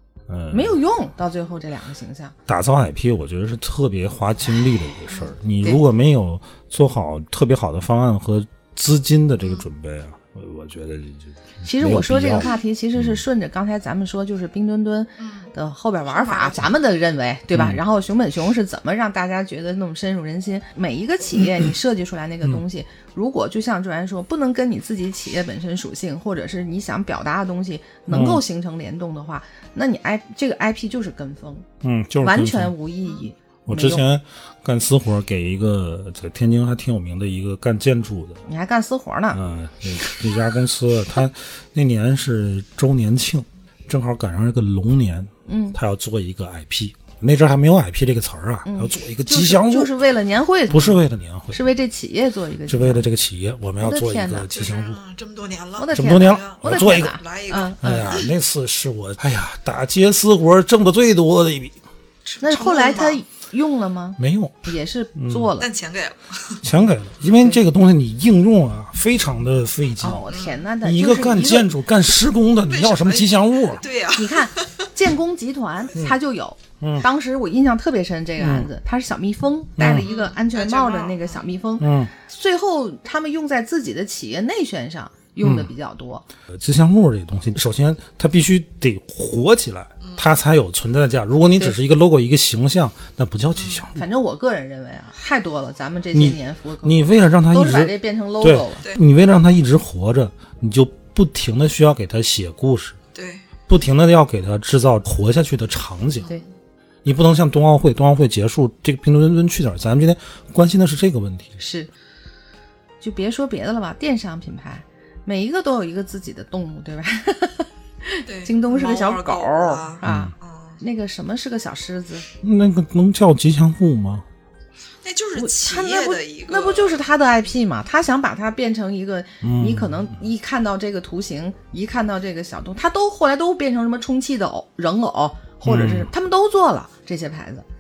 嗯，没有用，到最后这两个形象。打造 IP，我觉得是特别花精力的一个事儿。你如果没有做好特别好的方案和资金的这个准备啊，我我觉得你就其实我说这个话题，题，其实嗯是顺着刚才咱们说，就是冰墩墩的后边玩嗯玩法，法咱们的认为，对吧？嗯然后熊本熊是怎么让大家觉得那么深入人心？每一个 企业你设计出来嗯那个东西，如果就像卓然说，不能跟你自己企业本身属性，或者是你想表达的东西能嗯够形成联动的话，那你 I 这个 IP 就是跟风，嗯，就是完跟风全无意义。嗯我没之用前干私活，给一个在天津还挺有名的一个干建筑的，你还干私活呢，嗯，那那家公司，他那年是周年庆，正好赶上一个龙年，嗯他要做一个 IP，那阵儿还没有 IP 这个词儿啊，要做一个嗯就吉是祥物，就是为了年会，不是为了年会，是为这企业做一个是为了这个企业，我们要我的做一天个哪嗯吉就是祥物。啊这么多年了，我的这么多天年哪了，我的做一天个哪来一个嗯，哎呀，那次是我哎呀打接私活挣的最多的一笔，成那后来成他功吗用了吗？没用，也是嗯做了。但钱给了，钱给了，因为这个东西你应用啊，非常的费劲。嗯哦，我天呐，那你一就是个干建筑、干施工的，你要什么吉祥物？啊对呀、你看，建工集团嗯它就有。当时我印象特别深，这个案子，它是小蜜蜂戴了嗯一个安全帽的那个小蜜蜂，嗯，最后他们用在自己的企业内宣上用的比较多。呃吉祥物这东西，首先它必须得火起来，嗯它才有存在的价值。如果你只是一个 logo、一个形象，那不叫吉祥物。反正我个人认为啊，太多了，咱们这些年服务你为了让它都一是直把这变成 logo 对了。对你为了让它一直活着，你就不停的需要给它写故事，对，不停的要给它制造活下去的场景。对，你不能像冬奥会，冬奥会结束，这个评论温去哪儿？咱们今天关心的是这个问题。是，就别说别的了吧，电商品牌每一个都有一个自己的动物，对吧？对，京东是个猫小啊狗狗啊，啊，嗯，那个什么是个小狮子，那个能叫吉祥物吗？那就是我企他那业不的一个，那不就是他的 IP 嘛？他想把它变成一个，嗯你可能一看到这个图形，一看到这个小东，他都后来都变成什么充气的偶、人偶，或者是、他们都做了这些牌子。